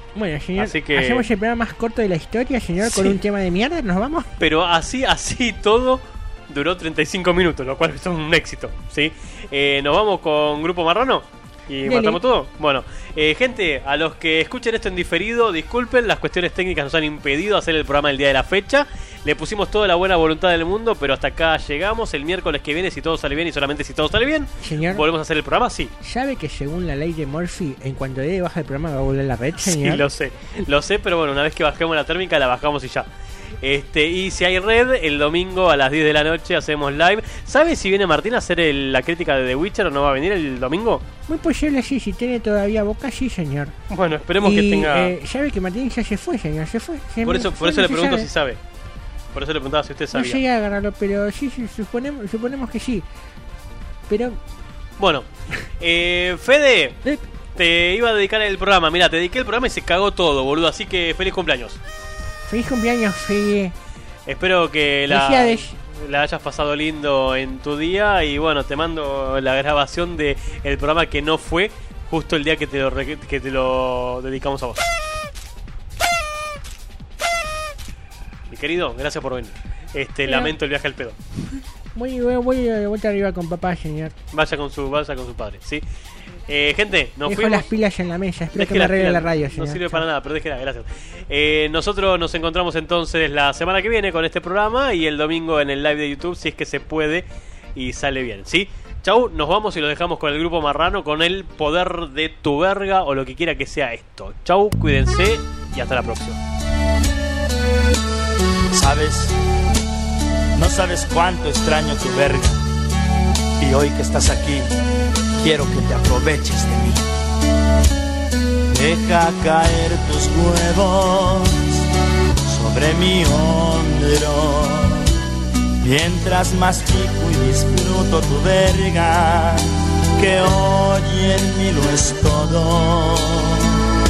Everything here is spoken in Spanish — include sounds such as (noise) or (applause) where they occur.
Bueno, señor, Así que- hacemos el programa más corto de la historia, señor, con un tema de mierda, ¿nos vamos? Pero así, así todo duró 35 minutos, lo cual (laughs) es un éxito, ¿sí? Eh, Nos vamos con Grupo Marrano y Dele. matamos todo. Bueno, eh, gente, a los que escuchen esto en diferido, disculpen, las cuestiones técnicas nos han impedido hacer el programa el día de la fecha. Le pusimos toda la buena voluntad del mundo, pero hasta acá llegamos. El miércoles que viene, si todo sale bien y solamente si todo sale bien, Señor, volvemos a hacer el programa, sí. ¿sabe que según la ley de Murphy, en cuanto dé de baja el programa va a volver la red, señor? Sí, lo sé. Lo sé, pero bueno, una vez que bajemos la térmica, la bajamos y ya. Este, y si hay red, el domingo a las 10 de la noche hacemos live. ¿Sabe si viene Martín a hacer el- la crítica de The Witcher o no va a venir el domingo? Muy posible, sí, si tiene todavía boca, sí, señor. Bueno, esperemos y, que tenga. eh, ¿Sabe que Martín ya se fue, señor? Se fue. se por eso, por eso le pregunto sabe. si sabe. Por eso le preguntaba si usted No sabía. llegué a agarrarlo, pero sí, sí, suponemos, suponemos que sí. Pero, Bueno, eh, Fede, eh, te iba a dedicar el programa. Mira, te dediqué el programa y se cagó todo, boludo. Así que feliz cumpleaños. feliz cumpleaños, Fede. Espero que la, la hayas pasado lindo en tu día y bueno, te mando la grabación de el programa que no fue justo el día que te lo, que te lo dedicamos a vos. Querido, gracias por venir. Este, Mira. lamento el viaje al pedo. Voy, de vuelta arriba con papá, señor. Vaya con su, vaya con su padre, ¿sí? Eh, gente, nos Dejo fuimos. las pilas en la mesa. Espero Deje que me arregle la radio, señor. No sirve para nada, pero déjela, gracias. Eh, nosotros nos encontramos entonces la semana que viene con este programa y el domingo en el live de YouTube, si es que se puede y sale bien, ¿sí? Chau, nos vamos y lo dejamos con el grupo marrano, con el poder de tu verga o lo que quiera que sea esto. Chau, cuídense y hasta la próxima. Sabes, no sabes cuánto extraño tu verga. Y hoy que estás aquí, quiero que te aproveches de mí. Deja caer tus huevos sobre mi hombro. Mientras mastico y disfruto tu verga, que hoy en mí lo es todo.